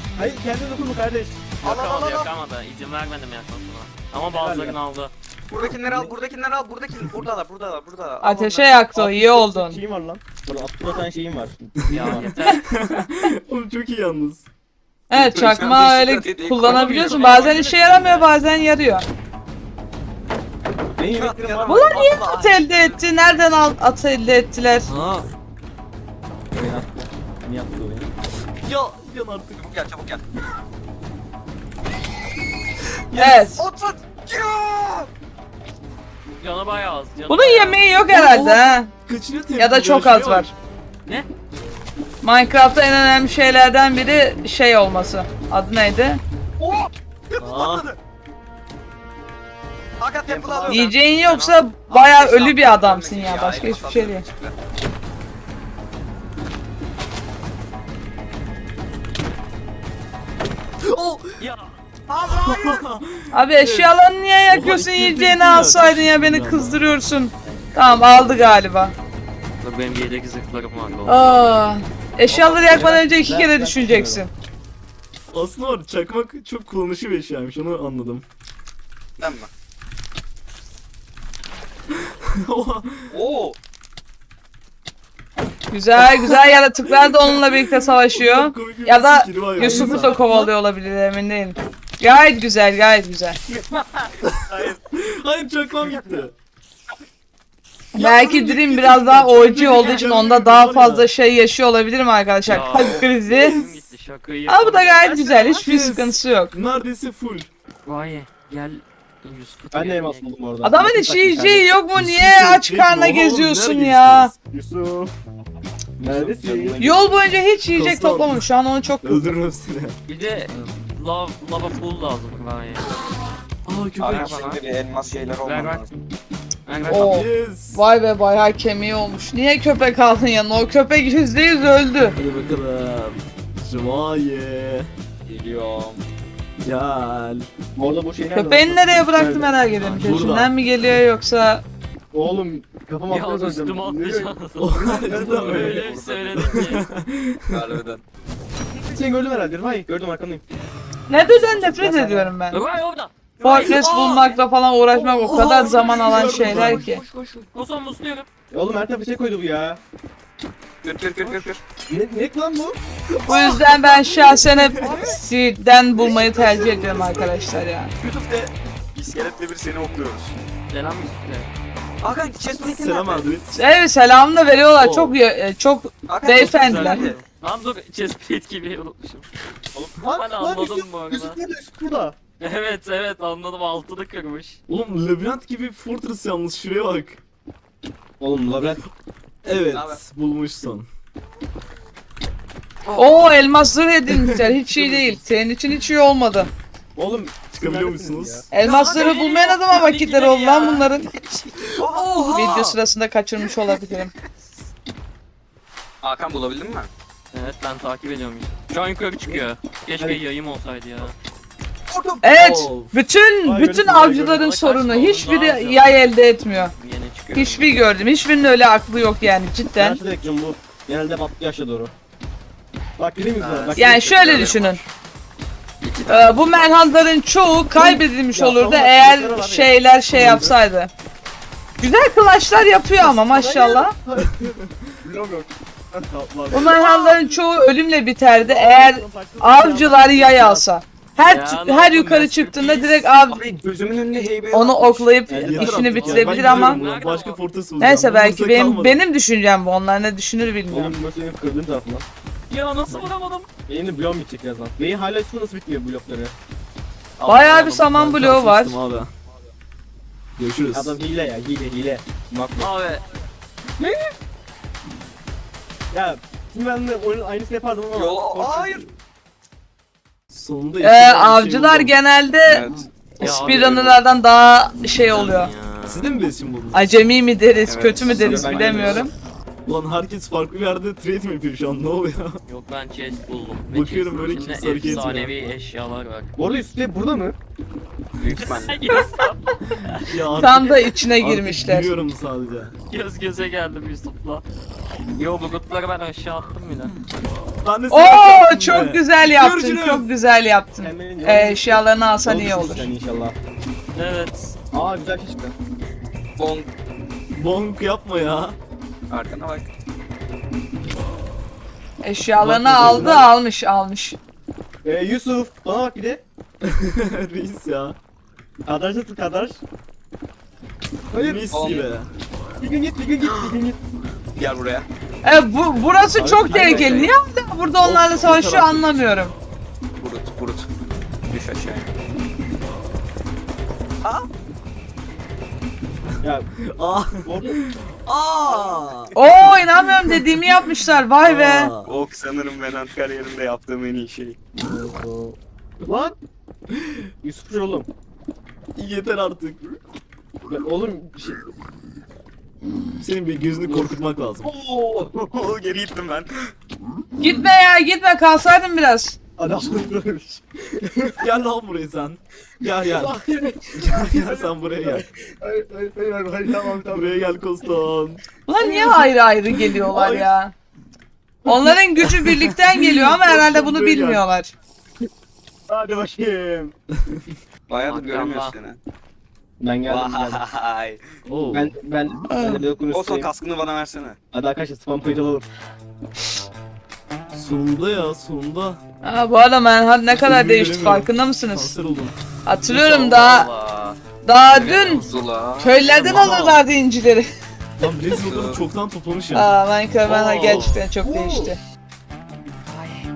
Hayır kendine dokunma kardeş. Al, al, al, Yakamadı al. yakamadı. İzin vermedim yakmasına. Ama bazılarını aldı. Buradakileri al, buradakileri al, buradakileri. Buradalar, buradalar, buradalar. Al Ateşe onları. yaktı o. iyi oldun. Şeyim var lan. Burada 60 tane şeyim var. Ya yeter. Oğlum çok iyi yalnız. Evet çakma öyle kullanabiliyorsun. Bazen işe yaramıyor bazen yarıyor. Benim yemeklerim var. Bunlar niye at elde etti? Nereden al at elde ettiler? Ha. Oyun attı. Niye attı oyunu? Ya yan artık. Çabuk gel, çabuk gel. Evet. Otur. Ya! Canı bayağı az. Canı Bunun bayağı az. yemeği yok herhalde ha. Ya da çok az var. Ne? Minecraft'ta en önemli şeylerden biri şey olması. Adı neydi? Hakan alıyorum. Yiyeceğin yoksa bayağı ölü bir adamsın ya. Başka hiçbir şey değil. Oh. Ya. Abi eşyalarını niye yakıyorsun? Yiyeceğini alsaydın ya beni kızdırıyorsun. Tamam aldı galiba. Benim yedek zırhlarım var. Aa, eşyaları yakmadan önce iki Ben- kere ben düşüneceksin. Aslında var çakmak çok kullanışlı bir eşyaymış onu anladım. Sen mi? Oha. Oo. Güzel güzel yaratıklar da onunla birlikte savaşıyor. Komik bir Ya da var. Yusuf'u da kovalıyor olabilir emin değilim. Gayet güzel gayet güzel. Hayır çakmam gitti. Belki Dream biraz daha OG olduğu için onda daha fazla şey yaşıyor olabilirim arkadaşlar. Ya. Kalp krizi. Benim gitti şakayı Ama bu da gayet güzel hiçbir sıkıntısı yok. Neredeyse full. Vay gel. Yusuf'u Ben de elmas buldum orada. Adamın Bakın hiç taktik yiyeceği yok mu? Niye Yusuf, aç şey, karnına oha, geziyorsun ya? Yusuf. Neredesin? Yol boyunca hiç yiyecek Kastan. toplamamış. Şu an onu çok Öldürürüm seni. Bir de lava, lava pool lazım vay. Aa köpek. Bana. şimdi bir elmas şeyler Ver, olmalı ver. lazım. Oo. Yes. Vay be bayağı kemiği olmuş. Niye köpek aldın yanına? O köpek yüzde yüz öldü. Hadi bakalım. Şumaye. Geliyorum. Gel. Orada bu şey nerede? Köpeğini nereye bıraktı Nerede? merak ediyorum. Burada. Peşinden mi geliyor yoksa? Oğlum kafam Ya atmaya üstüme atlayacaksın. Cidden öyle. Söyledin ki. Harbiden. Seni gördüm herhalde. Hayır gördüm arkandayım. Neden'den nefret ediyorum ben. Vay orada. Fortress bulmakla falan uğraşmak o kadar zaman alan şeyler ki. Ozan musluyorum. Oğlum her tarafa şey koydu bu ya. Kır kır kır kır kır. Ne, ne lan bu? Bu yüzden ben şahsen hep Seed'den bulmayı tercih ediyorum arkadaşlar ya. YouTube'da iskeletle bir seni okluyoruz. Selam üstüne. Hakan chestplate'in Selam? Erdem. Evet selamını da veriyorlar. Çok ya- çok Hakan, Beyefendiler. Lan dur chestplate gibi unutmuşum. Lan, Ben lan anladım bu arada. Yusuf burada, Yusuf burada. Evet evet anladım altını kırmış. Oğlum labirent gibi Fortress yalnız şuraya bak. Oğlum labirent. Evet Abi. bulmuşsun. o elmas zırh edinmişler. Hiç iyi değil. Senin için hiç iyi olmadı. Oğlum Çıkabiliyor musunuz? Elmas zırhı hadi bulmaya ne ya, zaman hadi vakitleri gidelim oldu lan bunların? Oha! Video sırasında kaçırmış olabilirim. Hakan bulabildin mi? Evet ben takip ediyorum. Şu an yukarı çıkıyor. Keşke Evet. yayım olsaydı ya. Evet. Bütün Vay bütün gördüm, avcıların gördüm. sorunu. Kaçma, Hiçbiri ne yapacağım? yay elde etmiyor. Yine çıkıyor. Hiçbir gördüm. Hiçbirinin öyle aklı yok yani cidden. Bu. Genelde battı yaşa doğru. Bak Yani şöyle düşünün. Ee, bu menhandların çoğu kaybedilmiş Ya olurdu tamam, eğer şeyler şey yapsaydı. Güzel kılaçlar yapıyor ama maşallah. Bu menhandların çoğu ölümle biterdi eğer avcılar yay alsa. Her Ya, her yukarı çıktığında masterpiece? direkt av Abi gözümün önünde heybe onu oklayıp Yeter işini ya, bitirebilir ben ama. Başka Fortress bulacağım. neyse belki benim kalmadı. benim düşüncem bu. Onlar ne düşünür bilmiyorum. Oğlum burası benim kırdığım tarafım lan. Ya nasıl vuramadım? Benim de bloğum bitecek birazdan. Benim hala üstü nasıl bitmiyor blokları? Bayağı bir saman bloğu var. kasmıştım Abi. Görüşürüz. Adam hile ya hile hile. Makro. Abi Ya şimdi ben de oyunun aynısını yapardım ama. Yola hayır. Sonunda Ee, bir şey avcılar buldum. genelde Evet. Ya speedrunner'lardan daha şey oluyor. Ya. Siz de mi iletişim buldunuz? Acemi mi deriz, Evet, kötü mü deriz ben bilemiyorum. Ulan herkes farklı bir yerde trade mi yapıyor şu an ne oluyor? Yok ben chest buldum. Ve Bakıyorum chest'in böyle içinde kimse hareket etmiyor. Efsanevi eşyalar var. Bu arada üstte burada mı? Büyük ihtimalle. ya artık, Tam da içine artık girmişler. Gülüyorum sadece. Göz göze geldim Yusuf'la. Yo bu grupları ben aşağı attım bile. Ben de Oo çok be. güzel yaptın, Görüşürüz. çok güzel yaptın. Hemen Ee, eşyalarını alsan iyi olur. İnşallah. Evet. Aa güzel şey çıktı. Bon. Bonk yapma ya. Arkana bak. Eşyalarını Bak, aldı, mesela- almış, almış. Ee, Yusuf bana bak bir de. Reis ya. Kadraj nasıl kadraj? Hayır. Mis Oğlum. gibi. Bir gün git bir gün git bir gün git. Gel buraya. E, bu, burası Abi, çok hayır, tehlikeli. hayır. Niye hala burada onlarla savaşıyor artık. anlamıyorum. Burut burut. Düş aşağıya. Ya Aa. Aa. Oo inanmıyorum dediğimi yapmışlar. Vay be. Aa. Ok sanırım Venant kariyerimde yaptığım en iyi şey. Lan! Yusuf oğlum. Yeter artık. Ya oğlum bir şey... Senin bir gözünü korkutmak lazım. Oo, geri gittim ben. Gitme ya gitme kalsaydın biraz. Adam durmuş. gel lan buraya sen. Gel gel. Gel gel sen buraya gel. hayır, hayır, hayır, hayır, tamam, tamam. Buraya gel Kostan. Ulan niye ayrı ayrı geliyorlar ya? Onların gücü birlikten geliyor ama herhalde bunu Buraya gel. bilmiyorlar. Hadi bakayım. Bayağıdır göremiyoruz seni. Ben geldim, geldim. Vay. Oo. Ben, ben, ben de bir okul O son üstüyüm. kaskını bana versene. Hadi arkadaşlar spam point alalım. Sonunda ya sonunda. Aa, bu arada Manhunt ne kadar değişti farkında mısınız? Kanser oldum. Hatırlıyorum daha Allah. daha dün Zula. köylerden Vallahi. alırlardı incileri. Lan Blaze çoktan toplamış ya. Aa Minecraft Manhunt Oo. gerçekten çok değişti.